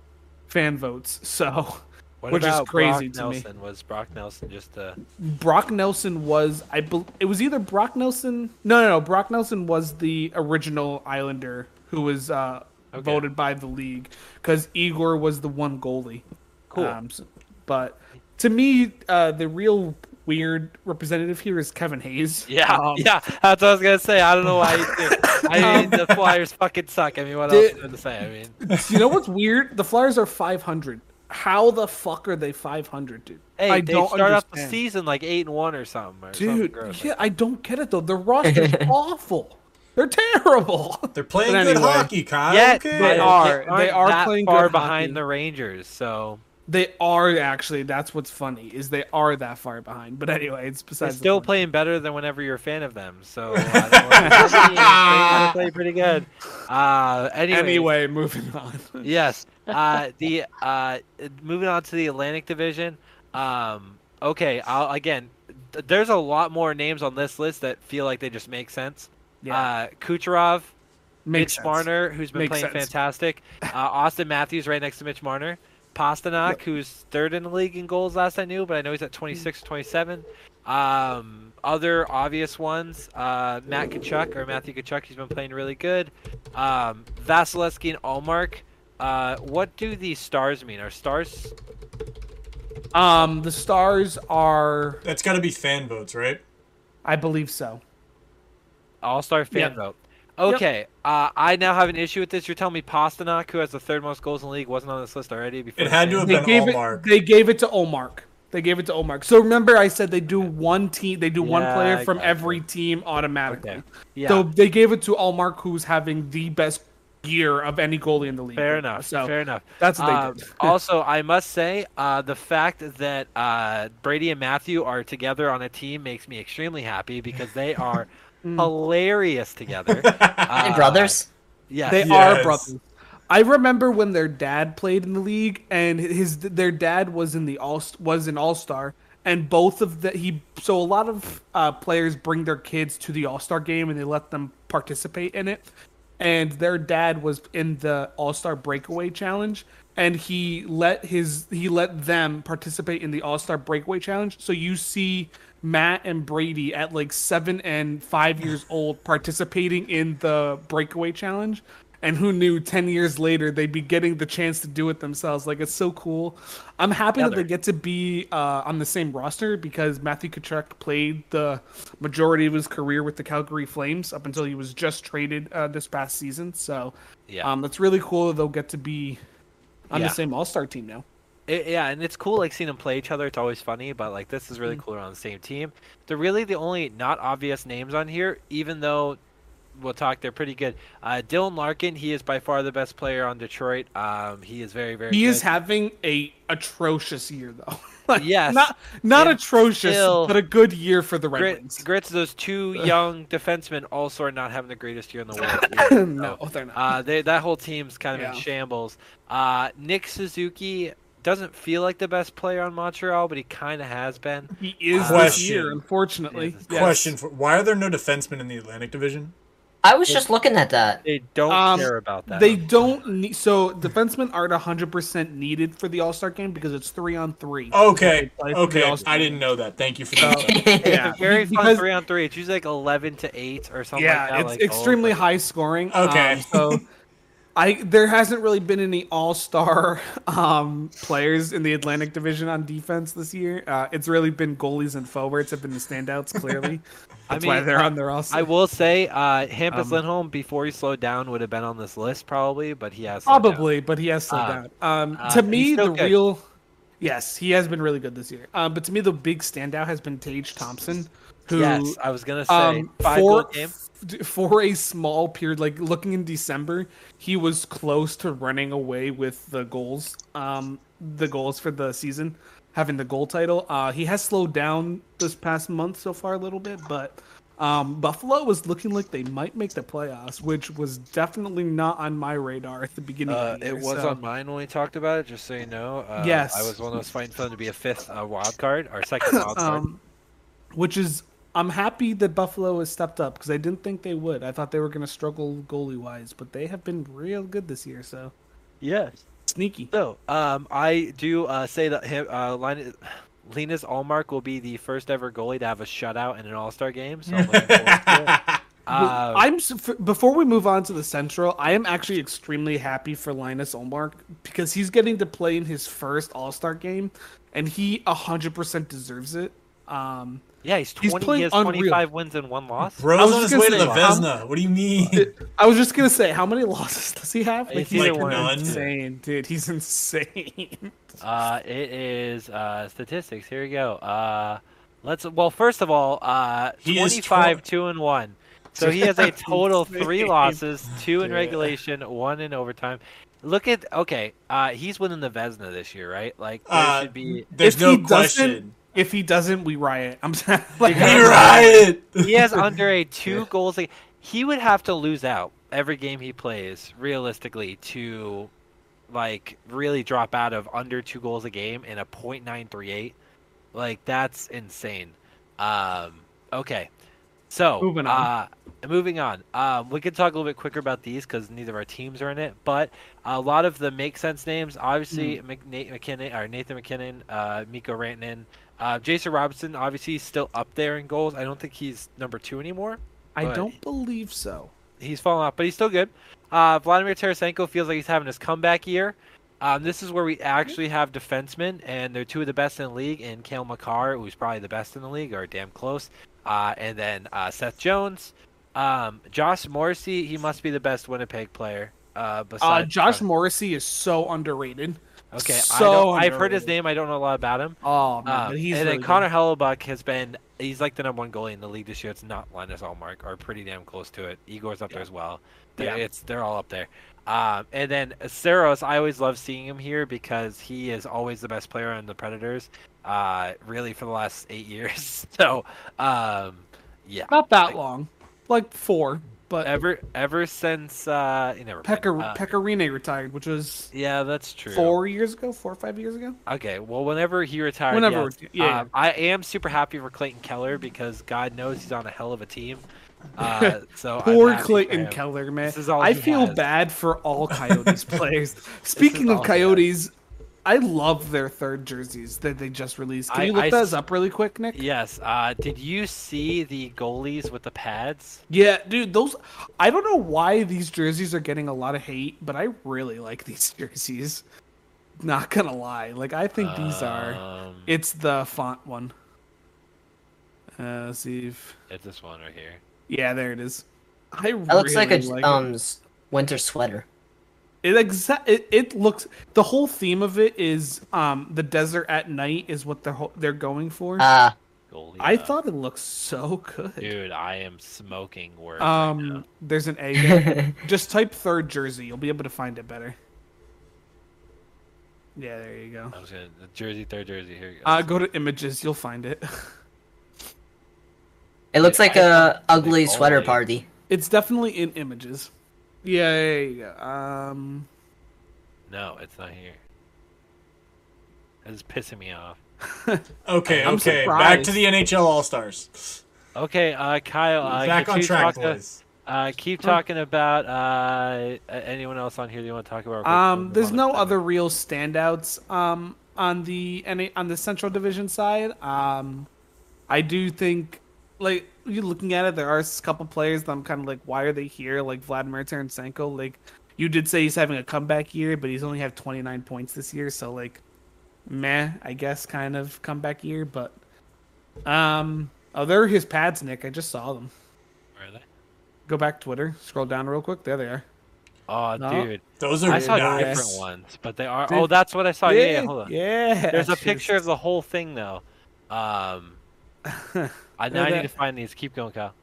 fan votes. So What which is crazy Brock to me. Nelson? Was Brock Nelson just a Brock Nelson was I bel it was either Brock Nelson no no no Brock Nelson was the original Islander who was uh, Okay. voted by the league because Igor was the one goalie. Cool. Um, s- but to me, uh, the real weird representative here is Kevin Hayes. Yeah, Um, yeah. That's what I was gonna say. I don't know why. I mean, the Flyers fucking suck. I mean, what else Did- is there to say? I mean, you know what's weird? The Flyers are 500. How the fuck are they 500, dude? hey, I they don't start off the season like eight and one or something. Or Dude, gross. yeah, I don't get it though. The roster's awful. They're terrible. They're playing But good anyway. hockey, Kyle. Yet okay. They are. They aren't are that playing far good behind hockey. the Rangers. So They are actually. That's what's funny is they are that far behind. But anyway, it's they're besides. the still point. playing better than whenever you're a fan of them. So I don't know what to say. they play pretty good. Uh, anyways, Anyway, moving on. yes. Uh, the uh, moving on to the Atlantic Division. Um, okay. I'll again. th- There's a lot more names on this list that feel like they just make sense. Uh, Kucherov, Makes Mitch sense. Marner, who's been Makes playing sense. fantastic. Uh, Auston Matthews right next to Mitch Marner. Pastrnak, who's third in the league in goals last I knew, but I know he's at 26, 27. Um, other obvious ones, uh, Matt Tkachuk or Matthew Tkachuk, he's been playing really good. Um, Vasilevskiy and Ullmark. Uh, what do these stars mean? Are stars? Um, the Stars are, That's got to be fan votes, right? I believe so. All star fan Yep. vote. Okay, uh, I now have an issue with this. You're telling me Pastrnak, who has the third most goals in the league, wasn't on this list already? Before It had to have They been gave Ullmark. it. They gave it to Ullmark. They gave it to Ullmark. So remember, I said they do one team. They do one player from gotcha. every team automatically. Okay. Yeah. So they gave it to Ullmark, who's having the best year of any goalie in the league. Fair enough. So fair enough. that's what they Um, did. also, I must say, uh, the fact that uh, Brady and Matthew are together on a team makes me extremely happy because they are Mm. hilarious together. And Uh, brothers. Yes. They Yes. are brothers. I remember when their dad played in the league, and his their dad was in the all was an all star, and both of the he. So a lot of uh, players bring their kids to the all star game, and they let them participate in it. And their dad was in the all star breakaway challenge, and he let his he let them participate in the all star breakaway challenge. So you see Matt and Brady at like seven and five years old participating in the breakaway challenge. And who knew 10 years later they'd be getting the chance to do it themselves? Like, it's so cool. I'm happy that they get to be uh, on the same roster because Matthew Tkachuk played the majority of his career with the Calgary Flames up until he was just traded uh, this past season. So, Yeah. um, it's really cool that they'll get to be on Yeah. the same All Star team now. It- yeah, and it's cool like seeing them play each other. It's always funny, but like this is really cool. They're on the same team. They're really the only not obvious names on here, even though we'll talk. They're pretty good. Uh, Dylan Larkin, he is by far the best player on Detroit. Um, he is very, very. He good. is having a atrocious year though. like, Yes. not not And atrocious, still- but a good year for the Red Grit, Wings. Grits, those two young defensemen also are not having the greatest year in the world. either. no, So, they're not. Uh, they, that whole team's kind of in shambles. Uh, Nick Suzuki doesn't feel like the best player on Montreal, but he kind of has been. he is this year, unfortunately. Yes. Yes. Question: for, Why are there no defensemen in the Atlantic Division? I was just looking at that. They don't Um, care about that. They don't need so defensemen aren't hundred percent needed for the All Star game because it's three on three. Okay, They play for the okay. I didn't know that. Thank you for So- that. Yeah, very fun because- three on three. It's usually like eleven to eight or something yeah, like that. it's like, extremely oh, high scoring. Okay. um, so I there hasn't really been any All Star um, players in the Atlantic Division on defense this year. Uh, it's really been goalies and forwards have been the standouts. Clearly, I that's why they're on their roster. I will say, uh, Hampus Um, Lindholm before he slowed down would have been on this list probably, but he has slowed down. Probably, but he has slowed Uh, down. Um, uh, to me, the good. real yes, he has been really good this year. Um, but to me, the big standout has been Tage Thompson, who Yes, I was gonna say um, five for game. for a small period, like looking in December, he was close to running away with the goals. Um, the goals for the season, having the goal title. Uh, he has slowed down this past month so far a little bit, but. Um, Buffalo was looking like they might make the playoffs, which was definitely not on my radar at the beginning. Uh, of the it was so- on mine when we talked about it. Just so you know. Uh, Yes. I was one of those fighting for them to be a fifth uh, wild card or second wild card. um, which is I'm happy that Buffalo has stepped up because I didn't think they would. I thought they were going to struggle goalie wise, but they have been real good this year. So Yes. sneaky. So, um, I do uh, say that him, uh, Linus, Linus Ullmark will be the first ever goalie to have a shutout in an All Star game. So I'm looking to it. Uh, I'm before we move on to the Central. I am actually extremely happy for Linus Ullmark because he's getting to play in his first All Star game, and he 100% deserves it. Um, yeah, he's he's 20. playing He has unreal. 25 wins and one loss. I Bro's was on just his way to gonna the say, how- Vezina. What do you mean? I was just gonna say, how many losses does he have? It's he's like one. none. insane, dude. He's insane. Uh, it is uh, statistics. Here we go. Uh, let's. Well, first of all, uh, He is 25, tw- two and one. So he has a total three losses, two in Yeah. regulation, one in overtime. Look at okay. Uh, he's winning the Vezina this year, right? Like there Uh, should be. There's If no he doesn't- question. If he doesn't, we riot. I'm sorry. like, We riot. He has under a two goals. a- He would have to lose out every game he plays, realistically, to like really drop out of under two goals a game in a .938. Like that's insane. Um, okay, so Moving on. Uh, moving on. Um, we can talk a little bit quicker about these because neither of our teams are in it. But a lot of the make sense names, obviously, Hmm. Mc, MacKinnon or Nathan MacKinnon, uh, Mikko Rantanen, uh, Jason Robertson. Obviously, he's still up there in goals. I don't think he's number two anymore. I don't believe so. He's fallen off, but he's still good. Uh, Vladimir Tarasenko feels like he's having his comeback year. Um, this is where we actually have defensemen, and they're two of the best in the league. And Cale Makar, who's probably the best in the league, or damn close. Uh, and then uh, Seth Jones, um, Josh Morrissey. He must be the best Winnipeg player. Uh, Uh, besides Josh Morrissey is so underrated. Okay, I so don't, I've heard his name. I don't know a lot about him. Oh man, he's and really then Connor good. Hellebuyck has been he's like the number one goalie in the league this year. It's not Linus Ullmark or pretty damn close to it. Igor's up there as well. They're, Yeah. It's they're all up there. Um, and then Saros, I always love seeing him here because he is always the best player on the Predators. Uh, really for the last eight years. So, um, yeah. Not that long, like four. But Ever ever since uh, you never. mind. Uh, Pekka Rinne retired, which was yeah, that's true. four years ago, four or five years ago. Okay, well, whenever he retired, Whenever, yes. yeah, Um, I am super happy for Clayton Keller because God knows he's on a hell of a team. Uh, so Poor Clayton. Keller, man. This is all I feel has. bad for all Coyotes players. Speaking of Coyotes, I love their third jerseys that they just released. Can I- you look I those up really quick, Nick? Yes. Uh, did you see the goalies with the pads? Yeah, dude, those. I don't know why these jerseys are getting a lot of hate, but I really like these jerseys. Not gonna lie, like I think these are. Um, It's the font one. Uh, let's see if. it's this one right here. Yeah, there it is. I That looks like a really like um s- winter sweater. It exa- it, it looks the whole theme of it is um the desert at night is what they're ho- they're going for. Uh, Goalie. I uh, thought it looked so good. Dude, I am smoking words. right now. um, there's an A. Just type third jersey. You'll be able to find it better. Yeah, there you go. I'm just gonna jersey, third jersey. Here. you go. Uh, go to images. You'll find it. it looks like I a ugly sweater always. party. it's definitely in images. Yeah, there you go. Um, No, it's not here. It's pissing me off. Okay, I'm okay. Back to the NHL All Stars. Okay, uh, Kyle. Uh, Back on keep track, talking- boys. Uh, keep talking about uh, anyone else on here that you want to talk about? Um, there's no on other real standouts um, on the NA on the Central Division side. Um, I do think, like you looking at it, there are a couple players that I'm kind of like, why are they here? Like Vladimir Tarasenko. Like you did say he's having a comeback year, but he's only had 29 points this year, so like, meh, I guess, kind of comeback year. But um, oh, there are his pads, Nick. I just saw them. Where are they? Go back Twitter, scroll down real quick. There they are. Oh, No. dude, Those are I saw nice. different ones, but they are. Dude. Oh, that's what I saw. Yeah, yeah. Hold on. yeah. There's a jeez. picture of the whole thing though. Um, I now I need to find these. Keep going, Kyle.